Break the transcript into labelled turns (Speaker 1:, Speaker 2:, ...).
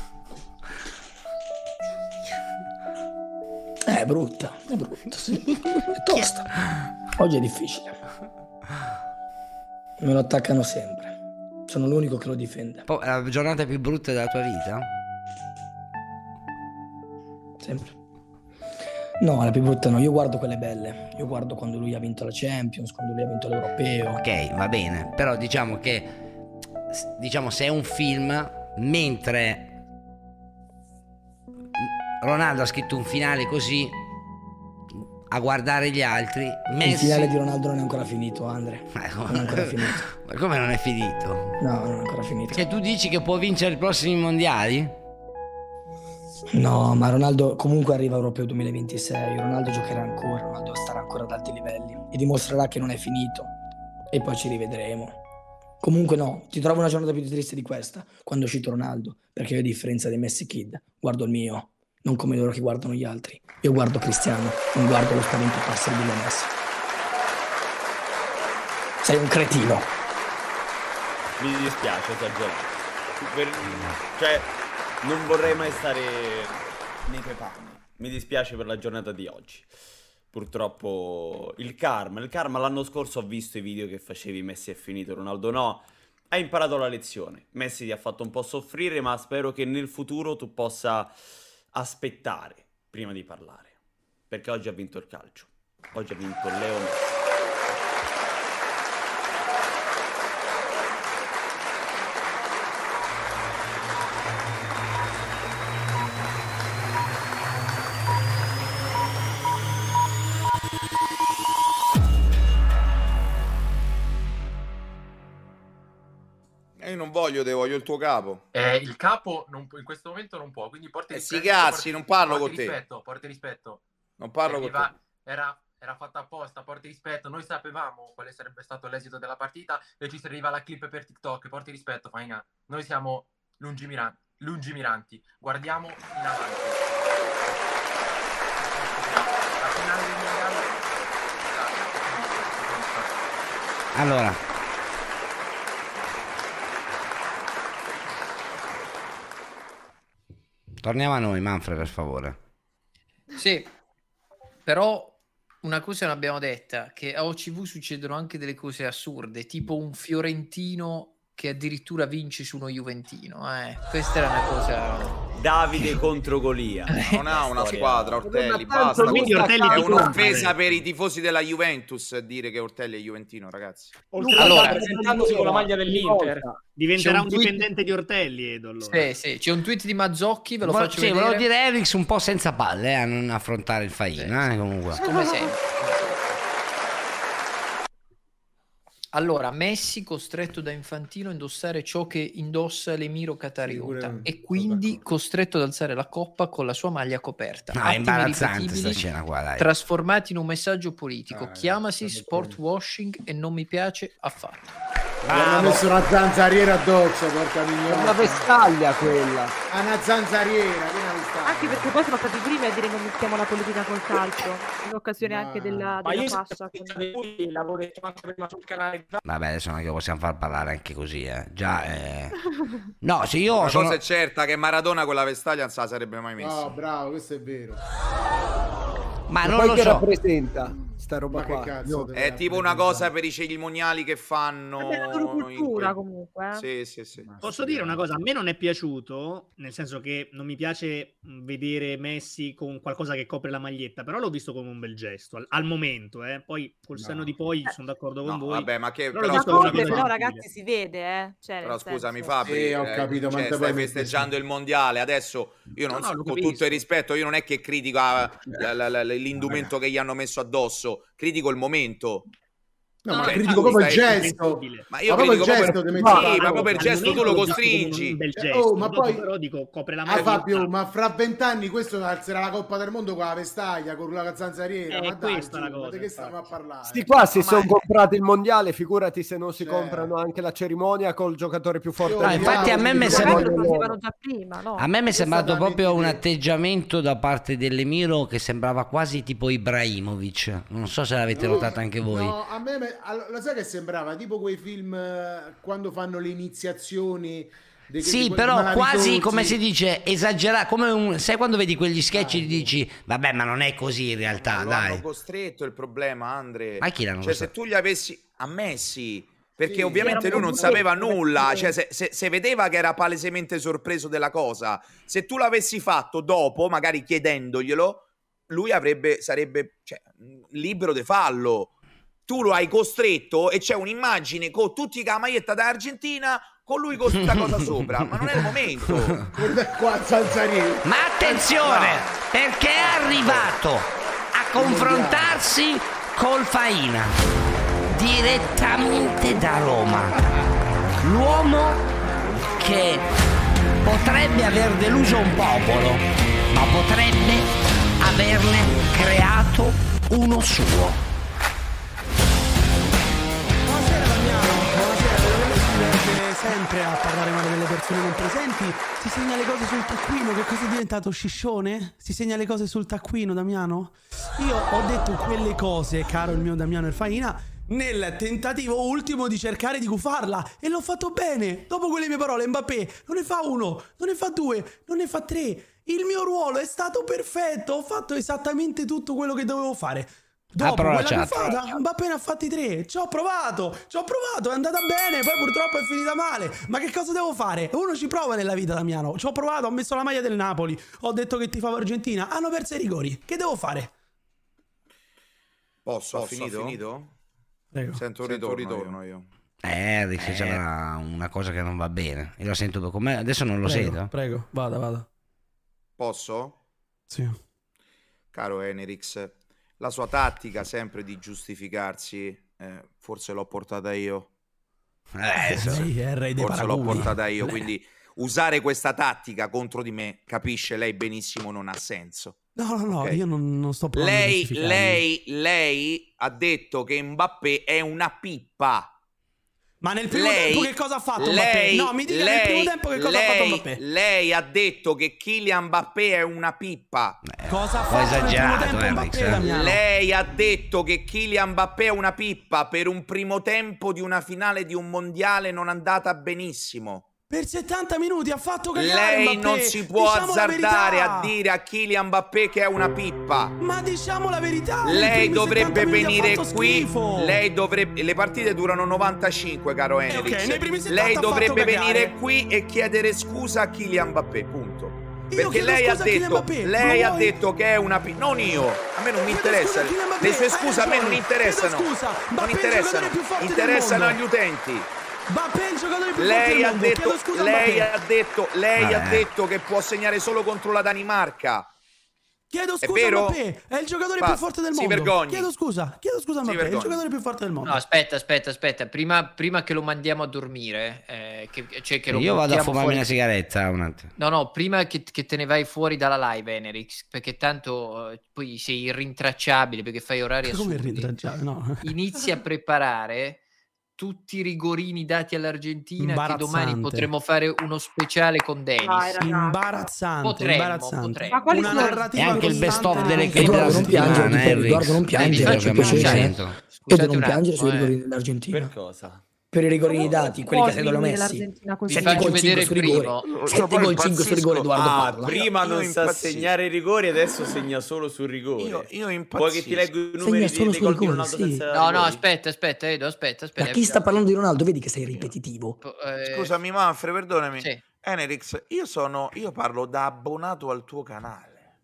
Speaker 1: È brutta, è brutta, sì. È tosta. Oggi è difficile. Me lo attaccano sempre. Sono l'unico che lo difende.
Speaker 2: po- la giornata più brutta della tua vita?
Speaker 1: Sempre. No, la più brutta no, io guardo quelle belle. Io guardo quando lui ha vinto la Champions, quando lui ha vinto l'Europeo.
Speaker 2: Ok, va bene, però diciamo che diciamo se è un film mentre Ronaldo ha scritto un finale così a guardare gli altri.
Speaker 1: Il
Speaker 2: Messi...
Speaker 1: finale di Ronaldo non è ancora finito, Andre. Non è ancora finito.
Speaker 2: Ma come non è finito?
Speaker 1: No, non è ancora finito.
Speaker 2: Cioè, tu dici che può vincere i prossimi mondiali?
Speaker 1: No, ma Ronaldo comunque arriva Europeo 2026. Ronaldo giocherà ancora, Ronaldo starà ancora ad alti livelli e dimostrerà che non è finito. E poi ci rivedremo. Comunque no, ti trovo una giornata più triste di questa, quando è uscito Ronaldo, perché io a differenza dei Messi Kid, guardo il mio, non come loro che guardano gli altri. Io guardo Cristiano, non guardo lo spavento passare di Messi. Sei un cretino.
Speaker 3: Mi dispiace esagerato. Per- Cioè, non vorrei mai stare nei tuoi panni. Mi dispiace per la giornata di oggi. Purtroppo il karma, il karma l'anno scorso ho visto i video che facevi Messi è finito, Ronaldo no. Hai imparato la lezione. Messi ti ha fatto un po' soffrire, ma spero che nel futuro tu possa aspettare prima di parlare. Perché oggi ha vinto il calcio. Oggi ha vinto Leo Messi.
Speaker 4: Voglio te, voglio il tuo capo.
Speaker 5: Eh, il capo non in questo momento non può, quindi porti
Speaker 4: Eh,
Speaker 5: rispetto.
Speaker 4: cazzi,
Speaker 5: porti-
Speaker 4: non parlo con te.
Speaker 5: Rispetto, porti rispetto.
Speaker 4: Non parlo con
Speaker 5: Serviva-
Speaker 4: te.
Speaker 5: Era, era fatta apposta, porti rispetto. Noi sapevamo quale sarebbe stato l'esito della partita e ci serviva la clip per TikTok. Porti rispetto, Faina. Noi siamo lungimiranti. lungimiranti. Guardiamo in avanti.
Speaker 2: Allora, torniamo a noi, Manfred, per favore.
Speaker 6: Sì, però una cosa non abbiamo detta, che a OCV succedono anche delle cose assurde, tipo un fiorentino che addirittura vince su uno juventino. Eh. Questa era una cosa...
Speaker 3: Davide contro Golia.
Speaker 4: Non ha una squadra, Ortelli,
Speaker 3: Ma
Speaker 4: basta.
Speaker 3: quindi Ortelli
Speaker 4: è un'offesa
Speaker 3: compra.
Speaker 4: per i tifosi della Juventus dire che Ortelli è juventino, ragazzi.
Speaker 6: Allora,
Speaker 7: presentandosi con la maglia dell'Inter.
Speaker 8: Diventerà un,
Speaker 6: un tweet-
Speaker 8: dipendente di Ortelli, Edo. allora.
Speaker 6: Sì, sì, c'è un tweet di Mazzocchi, ve lo
Speaker 2: Vo-
Speaker 6: faccio
Speaker 2: sì,
Speaker 6: vedere.
Speaker 2: volevo dire Erix un po' senza palle eh, a non affrontare il Faina, eh, comunque.
Speaker 6: Come sempre. Allora, Messi costretto da Infantino a indossare ciò che indossa l'Emiro Catariota e quindi costretto ad alzare la coppa con la sua maglia coperta.
Speaker 2: No, è
Speaker 6: Attimi
Speaker 2: imbarazzante sta scena qua, dai.
Speaker 6: Trasformati in un messaggio politico.
Speaker 9: Ah,
Speaker 6: Chiamasi sport washing e non mi piace affatto.
Speaker 9: Gli hanno messo una zanzariera addosso, porca mignona.
Speaker 10: Una vestaglia quella.
Speaker 9: Ah, una zanzariera, che.
Speaker 11: Anche perché poi sono stati i primi a dire non mettiamo la politica col calcio, in occasione anche della,
Speaker 7: Ma
Speaker 11: della
Speaker 7: io
Speaker 11: fascia.
Speaker 7: lui l'avevo detto anche prima sul canale
Speaker 2: Vabbè, adesso non è che possiamo far parlare anche così, eh. Già, eh. No, se io
Speaker 4: Una
Speaker 2: sono...
Speaker 4: cosa è certa che Maradona quella vestaglia non se la sarebbe mai messa.
Speaker 9: Oh, bravo, questo è vero.
Speaker 2: Ma
Speaker 10: E
Speaker 2: non
Speaker 10: poi
Speaker 2: lo
Speaker 10: che
Speaker 2: so.
Speaker 10: rappresenta sta roba
Speaker 9: Ma che
Speaker 10: qua?
Speaker 9: cazzo
Speaker 10: No.
Speaker 4: È tipo una cosa per i cerimoniali che fanno.
Speaker 11: È la loro cultura
Speaker 4: quel-
Speaker 11: comunque.
Speaker 4: Sì,
Speaker 11: eh.
Speaker 4: sì, sì.
Speaker 8: Posso dire una cosa? A me non è piaciuto, nel senso che non mi piace vedere Messi con qualcosa che copre la maglietta, però l'ho visto come un bel gesto, al, al momento, eh. Poi col senno di poi sono d'accordo con
Speaker 4: No,
Speaker 8: voi.
Speaker 4: vabbè, ma che
Speaker 8: Però
Speaker 4: però
Speaker 8: cosa
Speaker 11: però ragazzi si vede, eh. Cioè,
Speaker 4: Però scusami Fabri,
Speaker 9: Sì, ho
Speaker 4: eh,
Speaker 9: capito,
Speaker 4: cioè, stai festeggiando il mondiale, adesso io non
Speaker 7: No, no,
Speaker 4: so, con tutto il rispetto, io non è che critico ah, l'indumento che gli hanno messo addosso, critico il momento.
Speaker 9: No, ma
Speaker 4: tu
Speaker 9: critico proprio il gesto.
Speaker 4: Ma io
Speaker 9: proprio il gesto metti
Speaker 4: Sì, ma proprio per
Speaker 8: al
Speaker 4: gesto tu lo costringi.
Speaker 8: Bel
Speaker 9: Cioè,
Speaker 8: gesto,
Speaker 9: oh, ma poi-
Speaker 8: però dico copre la
Speaker 9: Ah,
Speaker 8: maglietta.
Speaker 9: Fabio, ma fra vent'anni questo alzerà la Coppa del Mondo con la vestaglia, con la zanzariera.
Speaker 8: Eh,
Speaker 9: ma dai,
Speaker 8: questa la
Speaker 9: ma
Speaker 8: cosa,
Speaker 9: di che stiamo a parlare?
Speaker 10: Sti qua si
Speaker 4: Ma-
Speaker 10: sono comprati il mondiale, figurati se non si
Speaker 9: Cioè.
Speaker 10: comprano anche la cerimonia col giocatore più forte
Speaker 2: No, infatti a me mi
Speaker 10: mondo.
Speaker 2: sembra-
Speaker 11: Magari lo facevano già prima, no?
Speaker 2: A me mi è sembrato
Speaker 9: da
Speaker 2: proprio un
Speaker 9: 23.
Speaker 2: atteggiamento da parte dell'Emiro che sembrava quasi tipo Ibrahimovic. Non so se l'avete notato anche voi.
Speaker 9: No, a me, me- allo- lo sai che sembrava tipo quei film eh, quando fanno le iniziazioni.
Speaker 2: Sì, però quasi come si dice, esagerato, come un... sai quando vedi quegli sketch e dici, vabbè ma non è così in realtà,
Speaker 4: Lo hanno
Speaker 2: dai.
Speaker 4: costretto il problema, Andre.
Speaker 2: Ma chi l'hanno
Speaker 4: Cioè, se
Speaker 2: costretto?
Speaker 4: tu gli avessi a Messi, perché
Speaker 9: Sì,
Speaker 4: ovviamente lui non sapeva nulla, cioè se, se- se vedeva che era palesemente sorpreso della cosa, se tu l'avessi fatto dopo, magari chiedendoglielo, lui avrebbe, sarebbe cioè, libero di farlo. Tu lo hai costretto e c'è un'immagine con tutti con la maglietta da Argentina, con lui con questa cosa sopra, ma non è il momento.
Speaker 9: Guarda qua, zanzariera.
Speaker 2: Ma attenzione, perché è arrivato a confrontarsi col Faina direttamente da Roma. L'uomo che potrebbe aver deluso un popolo, ma potrebbe averne creato uno suo.
Speaker 12: Sempre a parlare male delle persone non presenti. Si segna le cose sul taccuino. Che cosa è diventato sciscione? Si segna le cose sul taccuino, Damiano? Io ho detto quelle cose, caro il mio Damiano Erfaina, nel tentativo ultimo di cercare di gufarla. E l'ho fatto bene. Dopo quelle mie parole, Mbappé non ne fa uno, non ne fa due, non ne fa tre. Il mio ruolo è stato perfetto. Ho fatto esattamente tutto quello che dovevo fare. Dopo
Speaker 2: Apro la
Speaker 12: quella
Speaker 2: chat.
Speaker 12: Mbappé ne ha fatti tre. Ci ho provato, ci ho provato, è andata bene, poi purtroppo è finita male. Ma che cosa devo fare? Uno ci prova nella vita, Damiano. Ci ho provato, ho messo la maglia del Napoli, ho detto che tifavo Argentina, hanno perso i rigori. Che devo fare?
Speaker 4: Posso?
Speaker 3: Posso?
Speaker 4: finito?
Speaker 3: Finito?
Speaker 12: Prego.
Speaker 4: Sento un
Speaker 3: Sento un
Speaker 4: ritorno,
Speaker 3: ritorno
Speaker 4: io.
Speaker 2: Eh, dice c'è una, una cosa che non va bene. Io la sento per come adesso non lo
Speaker 12: Prego,
Speaker 2: sento.
Speaker 12: Prego, vada, vada.
Speaker 4: Posso?
Speaker 12: Sì.
Speaker 4: Caro Enerix, la sua tattica sempre di giustificarsi, eh, forse l'ho portata io.
Speaker 2: Eh,
Speaker 12: re dei
Speaker 4: Forse l'ho portata io, quindi usare questa tattica contro di me, capisce lei benissimo, non ha senso.
Speaker 12: No, no, no,
Speaker 4: Ok.
Speaker 12: io non, non sto provando a
Speaker 4: Lei, lei, lei ha detto che Mbappé è una pippa.
Speaker 12: Ma nel primo
Speaker 4: lei,
Speaker 12: tempo che cosa ha fatto Mbappé?
Speaker 4: lei,
Speaker 12: No, mi dica
Speaker 4: lei,
Speaker 12: nel primo tempo che cosa ha
Speaker 4: lei,
Speaker 12: fatto Mbappé?
Speaker 4: Lei ha detto che Kylian Mbappé è una pippa.
Speaker 12: Cosa ha fatto nel primo tempo
Speaker 2: Enric,
Speaker 12: Mbappé,
Speaker 2: eh.
Speaker 12: Damiano?
Speaker 4: Lei ha detto che Kylian Mbappé è una pippa per un primo tempo di una finale di un mondiale non andata benissimo.
Speaker 12: Per 70 minuti ha fatto cagare
Speaker 4: Lei
Speaker 12: Mbappé.
Speaker 4: non si può
Speaker 12: Diciamo
Speaker 4: azzardare a dire a Kylian Mbappé che è una pippa.
Speaker 12: Ma diciamo la verità.
Speaker 4: Lei
Speaker 12: primi 70
Speaker 4: dovrebbe venire qui. Lei dovrebbe. Le partite durano 95, caro
Speaker 12: Eh, ok,
Speaker 4: Enerix.
Speaker 12: nei primi 70
Speaker 4: lei dovrebbe venire qui e chiedere scusa a Kylian Mbappé. Punto. Perché lei ha detto, lei ha detto che è una pippa. Non io. A me non mi interessa. Le sue scuse a me non interessano.
Speaker 12: Scusa,
Speaker 4: Non interessano. Interessano agli utenti.
Speaker 12: Mbappé è il giocatore più forte
Speaker 4: Lei
Speaker 12: del
Speaker 4: ha
Speaker 12: mondo.
Speaker 4: detto,
Speaker 12: scusa
Speaker 4: lei ha detto, lei ha
Speaker 2: Eh.
Speaker 4: detto che può segnare solo contro la Danimarca.
Speaker 12: Chiedo
Speaker 4: È
Speaker 12: scusa a
Speaker 4: vero?
Speaker 12: Mbappé, è il giocatore
Speaker 4: Basta,
Speaker 12: più forte del
Speaker 4: si
Speaker 12: mondo.
Speaker 4: vergogni.
Speaker 12: Chiedo scusa, chiedo scusa a
Speaker 4: Si
Speaker 12: Mbappé, è il giocatore più forte del mondo.
Speaker 6: No, aspetta, aspetta, aspetta. Prima, prima che lo mandiamo a dormire, eh, che, cioè che lo
Speaker 2: Io vado a fumarmi
Speaker 6: fuori-
Speaker 2: una sigaretta un attimo.
Speaker 6: No, no, prima che, che te ne vai fuori dalla live, Enerix, perché tanto eh, poi sei irrintracciabile perché fai orari
Speaker 12: Come
Speaker 6: assurdi.
Speaker 12: rintracciare? No.
Speaker 6: Inizi a preparare tutti i rigorini dati all'Argentina che domani potremmo fare uno speciale con Dennis.
Speaker 11: Ragazzi.
Speaker 12: Imbarazzante,
Speaker 6: Potremmo,
Speaker 12: imbarazzante.
Speaker 6: potremmo.
Speaker 11: Ma quali
Speaker 12: Una
Speaker 11: sono-
Speaker 12: narrativa
Speaker 2: E anche il best of delle
Speaker 12: non
Speaker 2: clip
Speaker 12: so.
Speaker 2: della
Speaker 1: Edoardo, non piangere,
Speaker 2: eh,
Speaker 1: Edoardo, non piangere,
Speaker 2: Vi faccio
Speaker 1: per
Speaker 2: piacere.
Speaker 1: piacere.
Speaker 2: Sento.
Speaker 1: Edo,
Speaker 6: Scusate
Speaker 1: non piangere sui
Speaker 6: attimo, eh.
Speaker 1: dell'Argentina.
Speaker 3: Per cosa?
Speaker 1: Per i rigori dati, quelli che
Speaker 11: rigori
Speaker 1: Messi.
Speaker 6: Vi
Speaker 1: 7
Speaker 6: faccio
Speaker 1: gol 5
Speaker 6: vedere
Speaker 1: su
Speaker 6: il
Speaker 1: rigori.
Speaker 6: primo.
Speaker 1: 7
Speaker 4: poi
Speaker 1: gol 5 su rigori, Edoardo
Speaker 3: Ah,
Speaker 1: parla.
Speaker 3: prima non sa
Speaker 4: impazzisco.
Speaker 3: segnare i rigori, adesso segna solo sul rigore.
Speaker 4: Io- io impazzisco.
Speaker 3: che ti leggo i numeri
Speaker 1: Segna
Speaker 3: di,
Speaker 1: solo
Speaker 3: dei gol di
Speaker 1: rigori,
Speaker 3: Ronaldo
Speaker 1: sì.
Speaker 6: No, no, aspetta, aspetta, Edo, aspetta, aspetta.
Speaker 1: Da chi sta parlando di Ronaldo, vedi che sei ripetitivo.
Speaker 6: Eh,
Speaker 4: Scusami, Manfred, perdonami.
Speaker 6: Sì.
Speaker 4: Enerix, io sono. Io parlo da abbonato al tuo canale.